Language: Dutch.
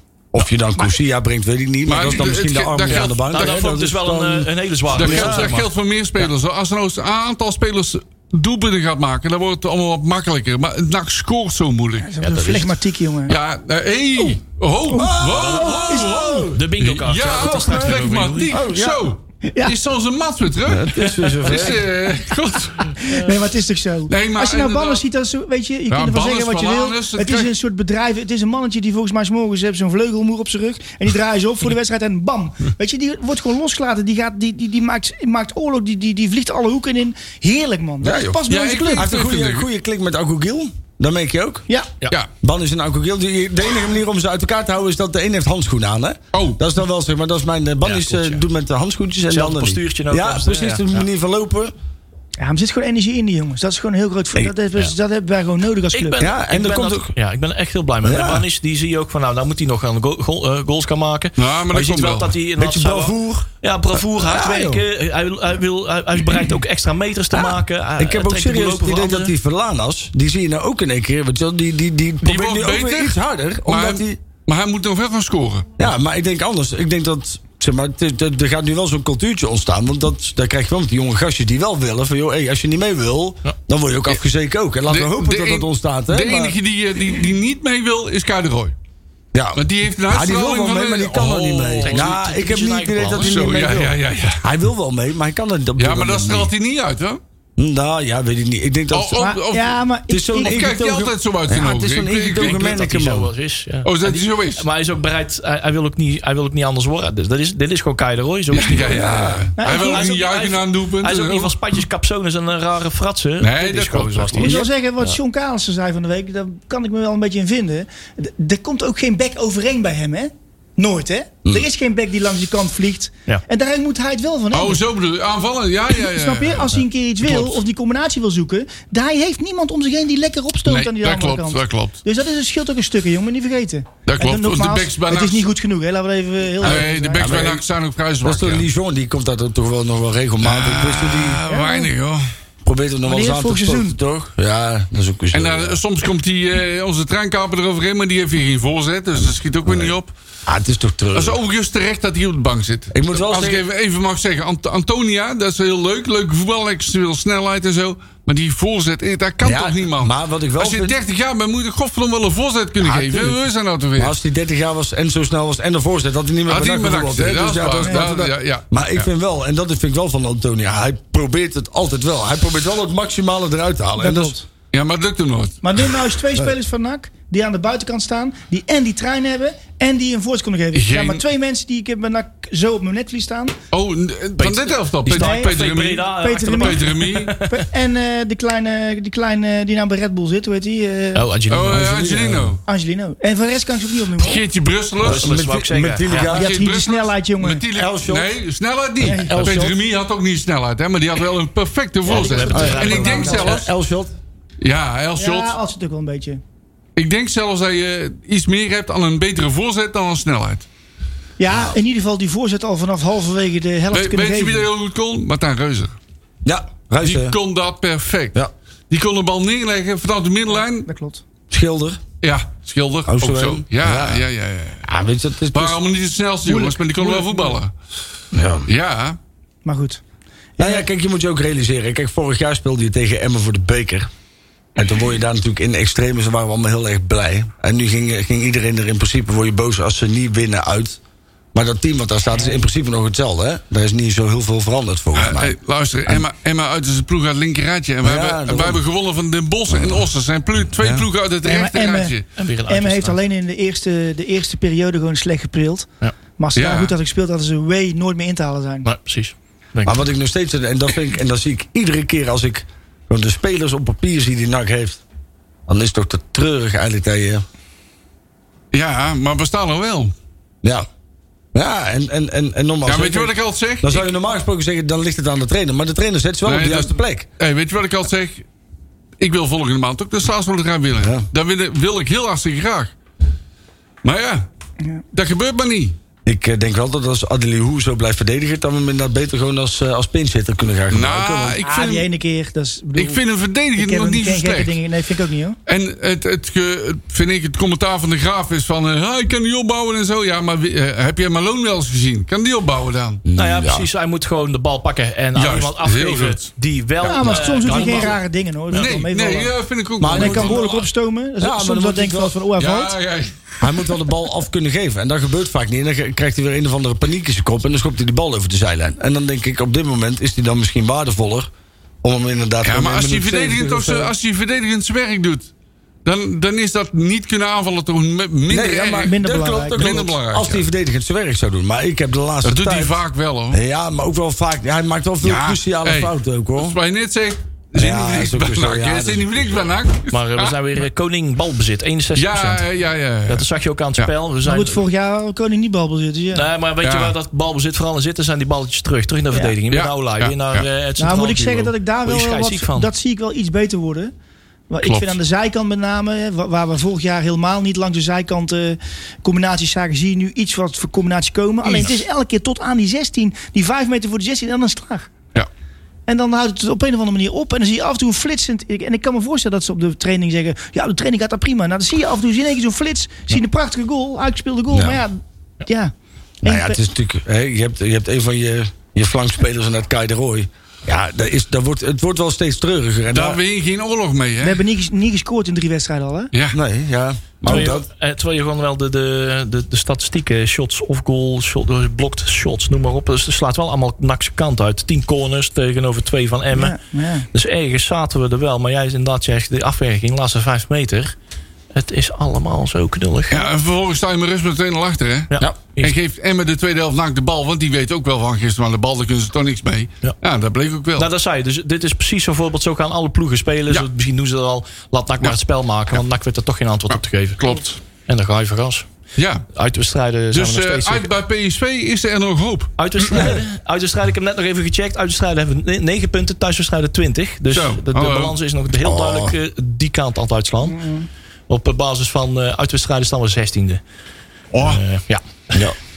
Of je dan Cousia brengt, weet ik niet. Maar, Maar dat is dan het- misschien het- de arm daar aan de geldt- bank. Nou, dat Hè, vond ik dus is wel een, dan- eh, een hele zware. Dat, Ja, geldt, dat zeg maar. geldt voor meer spelers. Als er nou eens een aantal spelers doelpunten gaat maken, dan wordt het allemaal wat makkelijker. Maar NAC scoort zo moeilijk. Dat is een flegmatiek, jongen. Ja, Oh, hé! Hey. Ho, ho, Oh. ho, ho. De bingo kaart. Ja, dat is straks weer over, jongen. flegmatiek. Zo. Ja. Is soms een mat weer terug. Het is weer zover. Dus, eh, goed. Nee, maar het is toch zo? Nee, maar Als je nou inderdaad- ballen ziet, dat is, zo- weet je, je kunt ballen, ervan zeggen wat je wil. bananen, dat Het is krijg- een soort bedrijf. Het is een mannetje die volgens mij s'morgens heeft zo'n vleugelmoer op zijn rug. En die draaien ze op voor de wedstrijd en bam. Weet je, die wordt gewoon losgelaten. Die, gaat, die, die, die maakt, maakt oorlog, die, die, die vliegt alle hoeken in. Heerlijk, man. Dat Ja, is joh. pas bij Ja, onze ik club. Hij heeft een goede, Tuurlijk. goede klik met Akugil. Dat merk je ook. Ja, Ja. Ban is een Akugil. Die- De enige manier om ze uit elkaar te houden is dat de een heeft handschoenen aan. Hè? Oh. Dat is dan wel zeg maar. Dat is mijn. eh, Ban Ja, is, klopt, eh, ja. doet met de handschoentjes en de Hetzelfde ander niet. postuurtje ook, Ja, eh, precies. ja. De manier van lopen. ja maar er zit gewoon energie in die jongens. Dat is gewoon een heel groot... vo- Dat, hebben we- dat hebben wij gewoon nodig als Ik club. ben, Ja, en ik er ben komt dat- ook- ja, ik ben er echt heel blij mee. Ja. En Banis, die zie je ook van, nou, nou moet hij nog gaan go- goal- eh, goals gaan maken. Ja, maar je dat ziet komt wel, wel. dat hij... inderdaad Beetje zou- bravoer. Ja, bravoer, hard werken. Hij, wil- hij, wil, hij, hij is bereid ook extra meters te maken. Hij- Ah, ik heb hij ook trekt de serieus het doellopen idee voor dat die anderen. Verlanas, die zie je nou ook in één keer. Want die, die, die, die probeert wordt nu ook weer beter, iets harder. Maar, Omdat die, maar hij moet nog wel gaan scoren. ja, maar ik denk anders. Ik denk dat, zeg maar, het is- dat- er gaat nu wel zo'n cultuurtje ontstaan. Want dat, daar krijg je wel met die jonge gastjes die wel willen. Van joh, hey, als je niet mee wil, dan word je ook afgezeken ook. En laten we hopen dat en- dat ontstaat. Hè? de Maar- enige die, eh, die, die niet mee wil, is Kai de Roy. ja, Want die heeft een Ja, die wil uitstraling wel van mee, een- maar die kan er niet mee. Oh, Ja, die- ik heb die niet zijn het idee dat hij Zo, niet mee ja, wil. ja, ja, ja. Hij wil wel mee, maar hij kan er niet op Ja, dit maar dat moment straalt hij niet uit, hè? niet. Nou ja, weet ik niet. Ik denk dat... Oh, oh, Maar- of- ja, maar het is zo'n ik- Of kijkt hij ingetogen- altijd zo uit zijn Ja, ogen? het is zo'n Ik- ik- ik- ingetogen Dat hij manneke, zo man. wel is. Ja. Oh, dat hij zo is. Maar hij is ook bereid, hij, hij wil ook niet, hij wil ook niet anders worden. Dus dat is, dit is gewoon Kai de Roy. Zo is hij. Ja, ja. Hij wil ook niet juichen aan doelpunten. Hij is ook niet van spatjes, capsones en eh, rare fratsen. eh, oh. Nee, Dit dat is gewoon klopt. zoals hij Ik moet is. wel zeggen, wat John Carlsen zei van de week, daar kan ik me wel een beetje in vinden. D- Er komt ook geen back overeen bij hem, hè? Nooit, hè? Hm. Er is geen back die langs die kant vliegt. Ja. En daarin moet hij het wel van Oh, hebben. zo bedoel je. Aanvallen, ja, ja, ja. Snap je? Als hij een keer iets wil, Klopt. of die combinatie wil zoeken, daar heeft niemand om zich heen die lekker opstoot Nee, aan die dat andere klopt, kant. dat klopt. Dus dat is het scheelt ook een stukje, jongen, niet vergeten. Dat klopt. En dan Of de nogmaals, backs bij het is NAC- niet goed genoeg, hè? Laten we even eh, heel Nee, de backs bij NAC zijn ook vrij Dat is zwak. toch ja. Lijon, die komt daar toch wel nog wel regelmatig. dus die Ah, Weinig, hoor. probeert hem nog wel eens Maar aan die te heeft vorig stoten, toch? Ja, dat is ook weer zo. En dan, eh, soms komt die, eh, onze treinkaper eroverheen, maar die heeft hier geen voorzet. Dus dat schiet ook weer niet op. Ah, het is toch Dat is terug. overigens terecht dat hij op de bank zit. Ik moet wel Als zeggen- ik even, even mag zeggen, Ant- Antonia, dat is heel leuk. Leuke voetbal, veel snelheid en zo. Maar die voorzet, eh, daar kan Ja, toch niemand? maar wat ik wel Als je vind- 30 jaar bent, moet je godverdomme wel een voorzet kunnen Ja, geven. tuurlijk. We zijn nou te weer. Maar als hij 30 jaar was en zo snel was en de voorzet, had hij niet meer Had hij bedacht niet meer bijvoorbeeld, hè? bedacht, Dus ja, dat dat is is waar. dat- Ja, ja. Maar ik Ja. vind wel, en dat vind ik wel van Antonia, hij probeert het altijd wel. Hij probeert wel het maximale eruit te halen. en Dat dat is- klopt. Ja, maar dat lukt hem nooit. Maar neem nou eens twee spelers van NAC die aan de buitenkant staan, die en die trein hebben en die een voorst kunnen geven. Er Geen- zijn maar twee mensen die ik heb bij NAC zo op mijn netvlies staan. Oh, n- van dit elftal. Die Peter, staat Peter twee Remy. Breda eh, Peter achter de Remy. bank. Peter Remy. Pe- En eh, die kleine, die kleine die nou bij Red Bull zit, hoe heet die? Eh, Oh, Angelino. Oh, eh, Angelino. Angelino. En van de rest kan ik ze ook niet opnoemen. hoor. Geertje Brusselers. Brusselers, wou ik zeggen. met die- Ja. Die had Geert niet de Brusselers. snelheid, jongen. Met die- Elshot. Nee, snelheid niet. Elshot. Peter Remy had ook niet snelheid, hè, maar die had wel een perfecte voorzet. hebben het er en ik eigenlijk denk over. zelfs... Elshot. Ja, Elshot. Ja, oh. als het ook wel een beetje. Ik denk zelfs dat je iets meer hebt aan een betere voorzet dan aan snelheid. Ja, in ieder geval die voorzet al vanaf halverwege de helft Nou. We- kunnen weet je wie dat geven. heel goed kon? Martijn Reuzer. Ja, Die Ruijsen. kon dat perfect. eh, Ja. Die kon de bal neerleggen vanaf de middenlijn. Dat klopt. Schilder. Ja, schilder. Ook Oosterwijn. zo. Ja, ja, ja. ja, Ja, Dus weet je, dat is... Waren allemaal niet de snelste jongens, maar die konden wel voetballen. Ja. ja. Maar goed. Nou ja, kijk, je moet je ook realiseren. Kijk, vorig jaar speelde je tegen Emmen voor de beker. En toen word je daar natuurlijk in de extremes, dan waren we allemaal heel erg blij. En nu ging, ging iedereen er in principe, word je boos als ze niet winnen uit. Maar dat team wat daar staat is in principe nog hetzelfde, hè? Daar is niet zo heel veel veranderd volgens Eh, mij. eh, luister, Emma, Emma uit is een ploeg uit het linkerraadje. En wij, Ja, hebben, daarom. wij hebben gewonnen van Den Bosch en Ossen. zijn ploeg, twee ploegen uit het Ja, maar rechterraadje. En weer een Emmen heeft uitwedstrijd. alleen in de eerste, de eerste periode gewoon slecht geprild. Ja. Maar als ze daar Ja. goed had gespeeld, hadden ze way nooit meer in te halen zijn. Nee, precies. Denk Maar ik. wat ik nog steeds, en dat, vind ik, en dat zie ik iedere keer als ik gewoon de spelers op papier zie die NAC heeft. Dan is het toch te treurig eigenlijk dat je... Ja, maar we staan er wel. Ja, ja en, en, en, en normaal... Ja, weet je wat ik altijd zeg? Dan zou je normaal gesproken zeggen, dan ligt het aan de trainer. Maar de trainer zet ze wel Nee, op de dat- juiste plek. Hey, weet je wat ik altijd zeg? Ik wil volgende maand ook de staatsloterij winnen. Ja. Dat wil, wil ik heel hartstikke graag. Maar ja, dat gebeurt maar niet. Ik eh, denk wel dat als Adelie Hoe zo blijft verdedigen... dat we hem inderdaad beter gewoon als, eh, als pinchitter kunnen gaan gebruiken. Nou, want- ik ah, die vind, ene keer. Dat is, bedoel, ik vind hem ik verdedigend heb nog hem niet zo geen gekke slecht. dingen. Nee, vind ik ook niet hoor. En het, het, ge- het- vind ik, het commentaar van de graaf is van... eh, ah, ik kan niet opbouwen en zo. Ja, maar wie- eh, heb jij Malone wel eens gezien? Kan die opbouwen dan? Nou ja, precies. Hij moet gewoon de bal pakken en aan Juist, iemand heel afgeven goed. die wel... Ja, maar eh, soms doet kan hij geen ballen. rare dingen hoor. Dat nee, kan meevallen. nee, ja, vind ik ook Maar En hij kan Ja, behoorlijk opstomen. Dus Ja, maar dan soms moet dan hij denk je wel- wel van, oh hij valt. Ja, ja, Hij moet wel de bal af kunnen geven. En dat gebeurt vaak niet. En dan ge- krijgt hij weer een of andere paniek in zijn kop. En dan schopt hij de bal over de zijlijn. En dan denk ik, op dit moment is hij dan misschien waardevoller. Om hem inderdaad... ja gewoon maar in als hij minuut 70 verdedigend, of of zo- zo- als hij verdedigend zijn werk doet... Dan, dan is dat niet kunnen aanvallen toch me- minder Nee, ja, erg. maar Minder dat belangrijk. klopt, dat Minder klopt. belangrijk, Als hij ja. verdedigend zijn werk zou doen. Maar ik heb de laatste Dat doet hij tijd- vaak wel, hoor. Ja, maar ook wel vaak. Hij maakt wel veel cruciale hey, fouten ook, hoor. Volgens mij net zegt... Zin Ja, ja, is ook bij zo, NAC. ja, hè? dat Zin is- niet niks bij NAC. Ah, Maar eh, we zijn weer eh, koning balbezit, 61%. Ja, eh, ja, ja. ja. Dat zag je ook aan het Ja. spel. We zijn, Maar goed, vorig jaar had koning niet balbel zitten. Dus ja. Nee, maar weet je Ja. waar dat balbezit vooral in zit? Dan zijn die balletjes terug. Terug naar Ja. verdediging. Ja. Weer naar Ola, Ja. weer naar Ja. eh, het nou centraal moet ik zeggen dat duo. ik daar Word je wel scheidsziek van. wat, dat zie ik wel iets beter worden. Maar ik Klopt. vind aan de zijkant met name, hè, wa- waar we vorig jaar helemaal niet langs de zijkant eh, combinaties zagen, zie je nu iets wat voor combinaties komen. Alleen het is elke keer tot aan die 16, die 5 meter voor de 16 en dan slaag. Ja. En dan houdt het dus op een of andere manier op. En dan zie je af en toe een flitsend. ik- En ik kan me voorstellen dat ze op de training zeggen: Ja, de training gaat daar prima. Nou, dan zie je af en toe zie je in één keer zo'n flits. Zie je een prachtige goal, uitgespeelde goal. Maar ja, ja. Nou Eén ja, pe- het is natuurlijk. Hè, je, hebt, je hebt een van je, je flankspelers en dat Kai de Roy. Ja, dat is, dat wordt, het wordt wel steeds treuriger. Nou, En Daar win je geen oorlog mee, We hè? hebben niet, ges- niet gescoord in drie wedstrijden al, hè? Ja. Nee, ja. Maar ook Terwijl, Oh, dat. je, eh, terwijl je gewoon wel de, de, de, de statistieken, shots of goal, shot, eh, blocked shots, noem maar op. Dus het slaat wel allemaal nakse kant uit. 10 corners tegenover twee van Emmen. Ja, ja. Dus ergens zaten we er wel. Maar jij is inderdaad zegt, de afwerking, de laatste vijf meter. Het is allemaal zo knullig. Ja, en vervolgens sta je met rust meteen al achter, hè? Ja. En geeft Emmen de tweede helft naakt de bal. Want die weet ook wel van gisteren. Maar de bal, daar kunnen ze toch niks mee. Ja, Ja. dat bleek ook wel. Nou, dat zei je. Dus dit is precies zo'n voorbeeld. Zo gaan alle ploegen spelen. Ja. Zo- misschien doen ze dat al. Laat NAC maar het spel maken. Want NAC werd er toch geen antwoord op te geven. Klopt. En dan ga je verras. Ja. Uitwedstrijden zijn Dus we nog eh, steeds... uit bij PSV is er nog hoop. Uitwedstrijden, uitwedstrijden, ik heb net nog even gecheckt. Uitwedstrijden hebben we 9 punten, thuiswedstrijden 20. Dus Zo, Oh, de, de hallo. balans is nog heel duidelijk eh, die kant aan het uitslaan. Op eh, basis van eh, uitwedstrijden staan we 16e. Oh. Eh, ja. Ja.